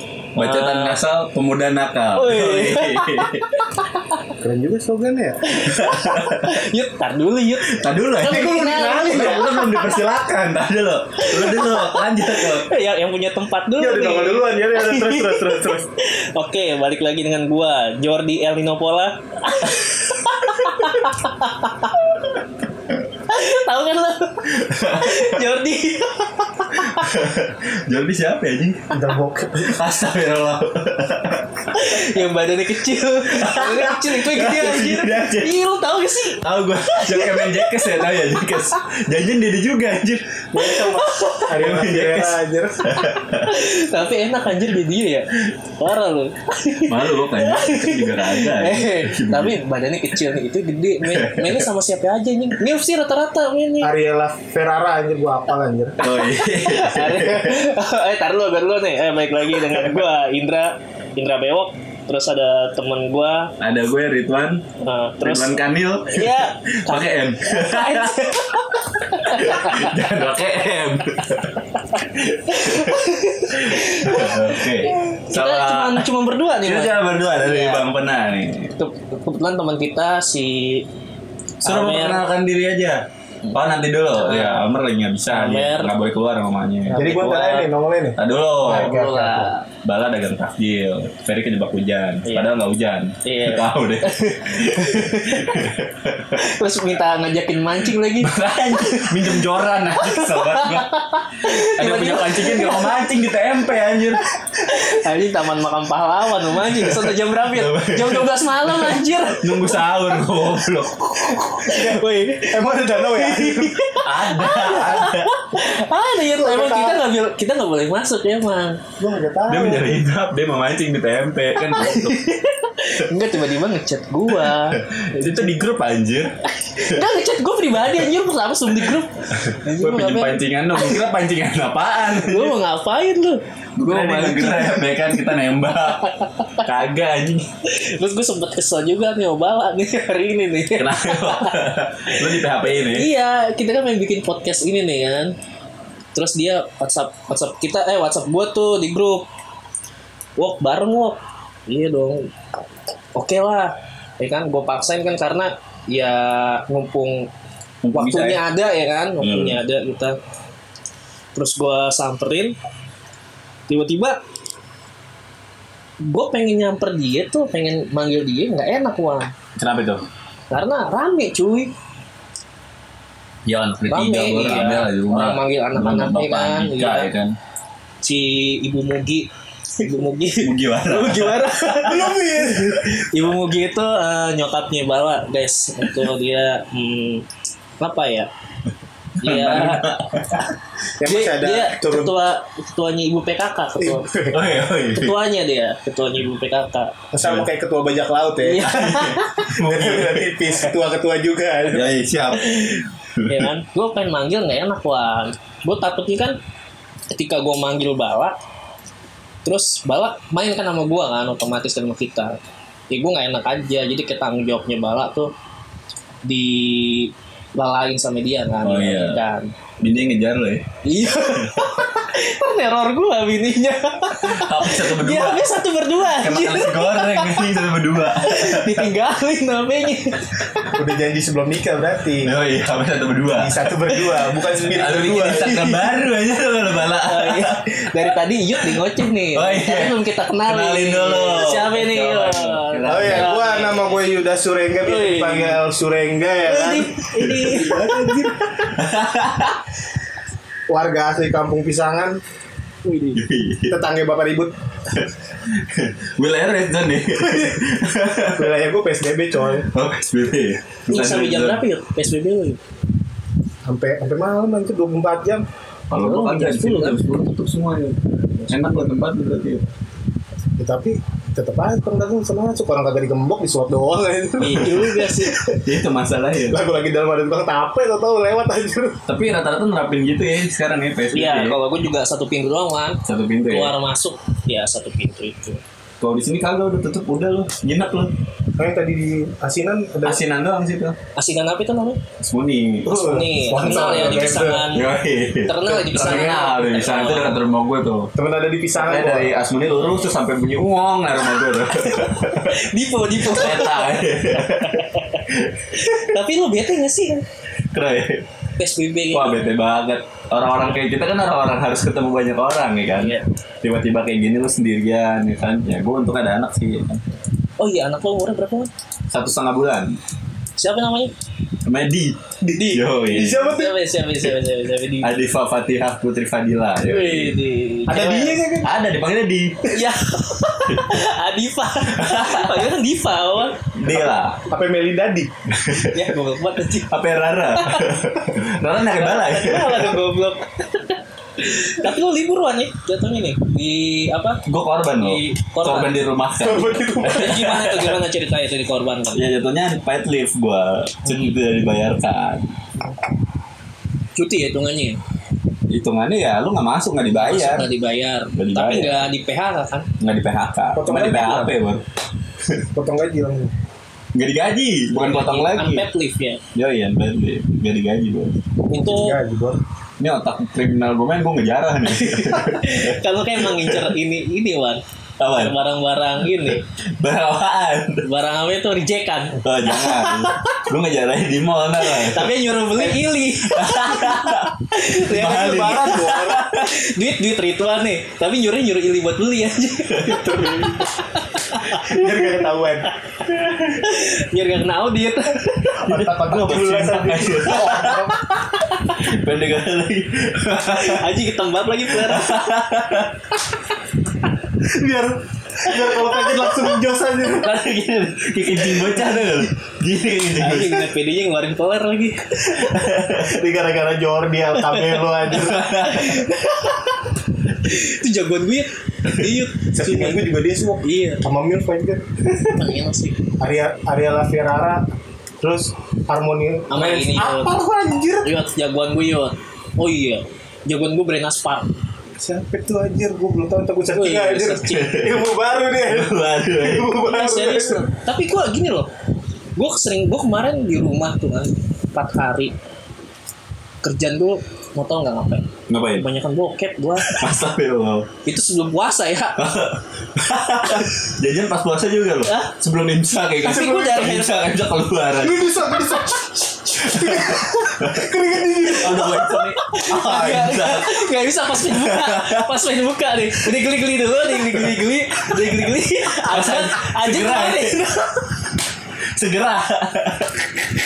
Bacotan Ah. ngasal pemuda nakal. Keren juga slogannya ya. Yuk, tar dulu yuk. Tadi dulu Kan ini belum dikenalin. dikenalin. Lu belum dipersilakan. Tadi dulu. Lu dulu lanjut tuh. yang, yang punya tempat dulu Ya udah nih. nongol duluan ya, ya terus terus terus terus. Oke, balik lagi dengan gua Jordi Elinopola. Tahu kan lo? Jordi. Jordi siapa ya anjing? Udah bokep. Astagfirullah. yang badannya kecil. Badannya kecil itu yang gede anjir. Gede aja. Iya, lu tahu gak sih? Tahu gua. Jangan kayak main Jackass ya, tahu ya Jackass. Janjian dia juga anjir. Hari ini Jackass. anjir. Tapi enak anjir di dia ya. Parah lu. Malu gua kan. Juga kagak. Eh, tapi badannya kecil nih, itu gede. Main, mainnya sama siapa aja nih? Milf sih rata-rata mainnya. Ariela Ferrara anjir gua apa anjir. Oh iya. eh, tar dulu, tar dulu nih. Eh, baik lagi dengan gua Indra, Indra Bewok. Terus ada temen gua, Ada gue Ridwan. eh, terus Ridwan Kamil. Iya. Pakai M. Jangan pakai M. Oke. kita cuma cuma berdua nih. kita cuma berdua dari Iya. Bang Pena nih. Ke- Kebetulan teman kita si Suruh Amer. memperkenalkan diri aja. Oh nanti dulu. Ya, Amer lagi nggak bisa. Nggak boleh keluar mamanya. Jadi gua tanya nih nongolnya nih. Tadi dulu. Nah, dulu lah. Bala dagang takjil. Ferry kejebak hujan. Iya. Padahal nggak hujan. Iya. Tahu deh. Terus minta ngajakin mancing lagi. Minjem joran aja gua. Ada punya pancingan gak mau mancing di TMP anjir. Anjing taman makam pahlawan mau mancing. Sampai jam berapa ya? Jam 12 malam anjir. Nunggu sahur goblok. Woi, Emang ada danau ya? Ada, ada. ada ya emang kita nggak kita nggak boleh masuk ya emang. Gua enggak tahu. Dia mencari hidup, dia mau mancing di TMP kan. Enggak tiba-tiba ngechat gua. Itu di grup anjir. Enggak ngechat gua pribadi anjir pertama sebelum di grup. Anjir gua pinjem ngapain? pancingan dong. Kira pancingan apaan? Gua mau ngapain lu? Gua mau grab ya kan kita nembak. Kagak anjing. Terus gue sempet kesel juga nih mau bawa nih hari ini nih. Kenapa? Lu di PHP ini? Iya, kita kan main bikin podcast ini nih kan. Terus dia WhatsApp WhatsApp kita eh WhatsApp gua tuh di grup. Wok bareng wok. Iya dong. Oke lah. Ya kan gue paksain kan karena ya ngumpung Mumpung waktunya ya. ada ya kan, waktunya ada kita. Terus gua samperin tiba-tiba gue pengen nyamper dia tuh pengen manggil dia nggak enak wah Kenapa itu? karena rame cuy Ya anak Rame, ketiga gue iya. rame lah di rumah. Orang manggil anak-anaknya kan, iya. ya kan. si ibu Mugi ibu Mugi Mugi Wara. Ibu gimana? Ibu Mugi itu eh, nyokapnya Bala guys itu dia hmm, apa ya dia Yang dia, dia turun. ketua ketuanya ibu PKK ketua Oh iya, oh iya. ketuanya dia ketuanya ibu PKK Sama kayak ketua bajak laut ya. iya tipis, ketua-ketua juga. Ya iya, siap. ya kan gue pengen manggil nggak enak wan gue takutnya kan ketika gue manggil Bala terus Bala main kan sama gue kan otomatis sama kita ya gue nggak enak aja jadi kayak tanggung jawabnya Bala tuh di lalain sama dia kan Oh, iya. kan Bini ngejar lo ya. iya Terneror gua bininya. HP satu berdua. Dia HP satu berdua. Kayak makan nasi goreng ini satu berdua. Ditinggalin HP-nya. Udah janji sebelum nikah berarti. Oh iya, HP satu berdua. Di satu berdua, bukan sembilan Lalu berdua. Instagram baru aja lo bala. Oh, iya. Dari tadi Yud di ngoceh nih. Oh, iya. Tapi belum kita kenalin. Kenalin dulu. Siapa nih Yud? Oh ya, gua nama gue Yuda Surengga, biasa Wih. dipanggil Surengga ya kan. Ini, ini. Warga asli Kampung Pisangan, tetangga bapak ribut. Wilayah red zone nih. Wilayah gue PSBB coy. Oh, PSBB ya. Ini sampai jam berapa Yud? PSBB lu? Sampai sampai malam nanti 24 jam. Kalau Oh, jam kan 10 kan? jam 10 tutup semua ya. Enak buat tempat berarti. Ya, tapi tetap aja orang dagang bisa masuk orang kagak digembok disuap doang aja. Iya juga sih. Itu masalahnya. Lagu lagi dalam ada tukang tape tau tau lewat aja. Tapi rata-rata nerapin gitu ya sekarang ya PSBB. Iya, ya. kalau gue juga satu pintu doang kan. Satu pintu ya. Keluar masuk ya satu pintu itu. Kalau di sini kagak udah tutup udah lo. Jinak lo. Nah, yang tadi di asinan ada Asinan doang sih tuh. Asinan apa itu namanya? Semuni. Oh, terkenal ya di pisangan. Terkenal di pisangan. Terkenal di pisangan itu dekat rumah gue tuh. temen ada di pisangan Saya dari Asmuni lurus tuh sampai bunyi uang nah rumah gue tuh. Dipo, Dipo. Peta. Tapi lu bete gak sih kan? Keren. PSBB gitu. Wah bete banget. Orang-orang kayak kita kan orang-orang harus ketemu banyak orang ya kan. Iya. Tiba-tiba kayak gini lu sendirian ya kan. Ya gue untuk ada anak sih. Ya kan. Oh iya, anak lo umurnya berapa? Satu setengah bulan. Siapa namanya? Namanya Di. Di. Yoi. siapa tuh Siapa, siapa, siapa, siapa, siapa, Di. Adifa Fatihah Putri Fadila. Wih, Yoi. Di. ada Cewek. dia kan Ada dipanggilnya Di. Ya. Adifa. Panggilnya kan Diva, Wan. Di lah. apa Meli Dadi Ya, goblok banget anjing. Apa Rara? Rara nyari bala ya? Goblok. Tapi lo libur Wan ya, jatuhnya nih di apa? Gue korban loh. Di korban. Korban di rumah kan. korban itu gimana tuh gimana ceritanya itu di korban kan? Ya jatuhnya paid leave gue. Jadi tidak dibayarkan. Cuti ya hitungannya. ya? Hitungannya ya lu nggak masuk nggak dibayar. Masuk nggak dibayar. Nggak dibayar. Tapi nggak di PHK kan? Nggak di PHK. Cuma di PHP bro. potong gaji langsung Nggak digaji. Bukan potong lagi. Unpaid leave ya. Yo iya unpaid leave. Nggak digaji bro. Itu gaji bor Ini otak kriminal gue main gue ngejarah nih. kalau kayak emang ngincer ini ini Wan. Apa? Barang-barang ini. Berapaan? Barang apa itu rijekan. Oh jangan. Lu ngejarahin di mall lah. Tapi nyuruh beli ili. ya, Mahal ini. lebaran duit duit ritual nih. Tapi nyuruh nyuruh ili buat beli aja. biar gak ketahuan Biar gak kena audit. takut gue aja Pendek lagi. Aji ketembat lagi player. Biar biar kalau pengen langsung jos aja Karena gini, kayak kencing bocah gak lu? Gini kayak kencing Aji bocah. ngeliat PD-nya ngeluarin player lagi. ini gara-gara Jordi LKB lo aja Itu jagoan gue. Iya. settingan gue juga dia semua Iya. sama Milf aja Enak sih. Arya Ariela Ferrara terus Harmoni Sama ini, apa lu anjir Yot, jagoan gue Yot. Oh iya. Jagoan gue Brena Spark. Siapa tuh anjir gue belum tahu gue searching Wih, anjir searching. ilmu baru nih ilmu Nah, baru serius. Tapi gue gini loh. Gue sering gue kemarin di rumah tuh kan empat hari kerjaan gue mau tau nggak ngapain? Ngapain? Kebanyakan bokep gue. Astagfirullah. Itu sebelum puasa ya. Jajan pas puasa juga loh. Hah? Sebelum imsak kayak Tapi gitu. gua dari- imsak imsak keluaran. ini bisa ini bisa keringet dingin nih. Ah, Gak, bisa pas main buka Pas main buka nih Udah geli-geli dulu Udah geli-geli Udah geli-geli Segera. kemarin Segera.